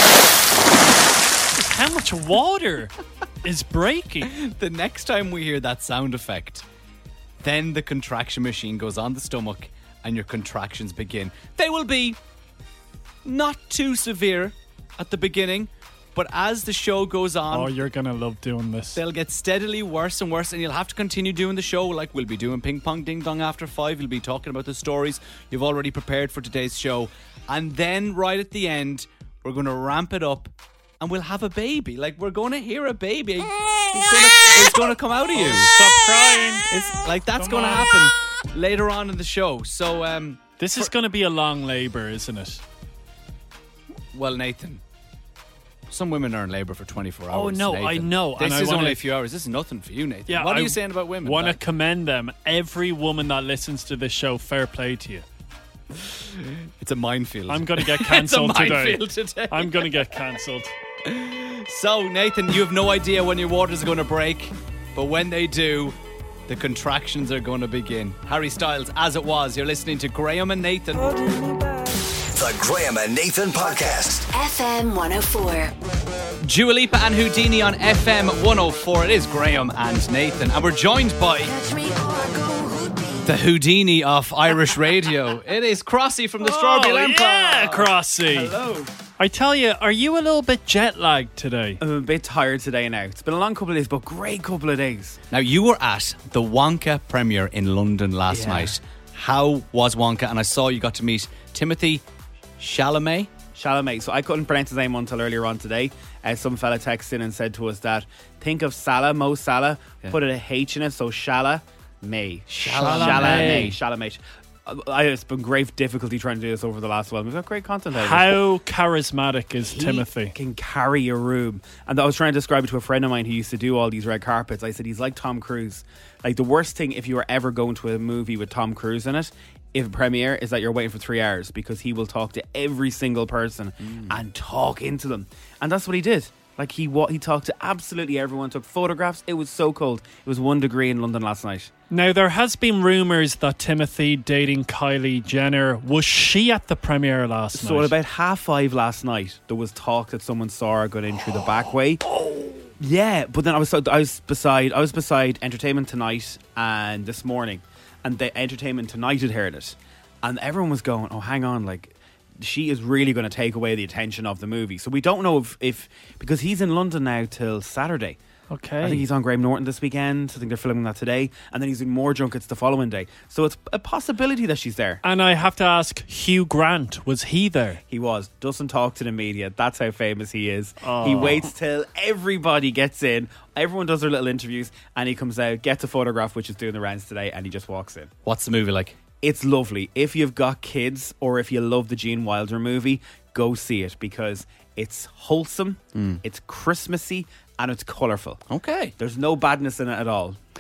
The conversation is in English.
How much water is breaking? the next time we hear that sound effect, then the contraction machine goes on the stomach and your contractions begin. They will be not too severe at the beginning, but as the show goes on, Oh, you're going to love doing this. They'll get steadily worse and worse, and you'll have to continue doing the show. Like we'll be doing ping pong ding dong after five. You'll be talking about the stories you've already prepared for today's show, and then right at the end, we're going to ramp it up and we'll have a baby. Like we're going to hear a baby. It's gonna, it's gonna come out of you. Stop crying. It's like that's Come gonna on. happen later on in the show. So, um, This is going to be a long labor, isn't it? well, Nathan. Some women are in labour for 24 hours. Oh, no, I Nathan. know, This and I is wanna- only a few hours. This is nothing for you, Nathan. Yeah. what are I you saying about women? Want to Like, commend them? Every woman that listens to this show, fair play to you. it's a minefield. I'm going to get it's a cancelled today. minefield today. I'm going to get cancelled. So, Nathan, you have no idea when your waters are going to break, but when they do, the contractions are going to begin. Harry Styles, as it was, you're listening to Graham and Nathan. The Graham and Nathan Podcast. FM 104. Dua Lipa and Houdini on FM 104. It is Graham and Nathan, and we're joined by Catch me or go Houdini. the Houdini of Irish radio. It is Crossy from the Strawberry oh, Lamp yeah, Club. Crossy. Hello. I tell you, are you a little bit jet lagged today? I'm a bit tired today now. It's been a long couple of days, but great couple of days. Now, you were at the Wonka premiere in London last Yeah. night. How was Wonka? And I saw you got to meet Timothy Chalamet. Chalamet. So I couldn't pronounce his name until earlier on today. Uh, some fella texted in and said to us that think of Salah, Mo Salah, put a H in it, so Shala May. Chalamet. Chalamet. Chalamet. Uh, I it's been great difficulty trying to do this over the last while. We've got great content. out of it. How charismatic is He Timothy? can carry a room. And I was trying to describe it to a friend of mine who used to do all these red carpets. I said he's like Tom Cruise. Like the worst thing if you were ever going to a movie with Tom Cruise in it, if a premiere is that you're waiting for three hours because he will talk to every single person and talk into them. And that's what he did. Like he wa- he talked to absolutely everyone, took photographs. It was so cold. It was one degree in London last night. Now there has been rumors that Timothy dating Kylie Jenner. Was she at the premiere last So night? at about half five last night, there was talk that someone saw her going in through the back way. Yeah, but then I was so- I was beside I was beside Entertainment Tonight and this morning, and the Entertainment Tonight had heard it, and everyone was going, "Oh, hang on, like." She is really going to take away the attention of the movie, so we don't know if, if because he's in London now till Saturday. Okay. I think he's on Graham Norton this weekend. I think they're filming that today, and then he's doing more junkets the following day. So it's a possibility that she's there. and I have to ask, Hugh Grant was he there? He was. Doesn't talk to the media. That's how famous he is. He waits till everybody gets in. Everyone does their little interviews, and he comes out, gets a photograph, which is doing the rounds today, and he just walks in. What's the movie like? It's lovely. If you've got kids or if you love the Gene Wilder movie, go see it because it's wholesome, it's Christmassy, and it's colourful. Okay. There's no badness in it at all.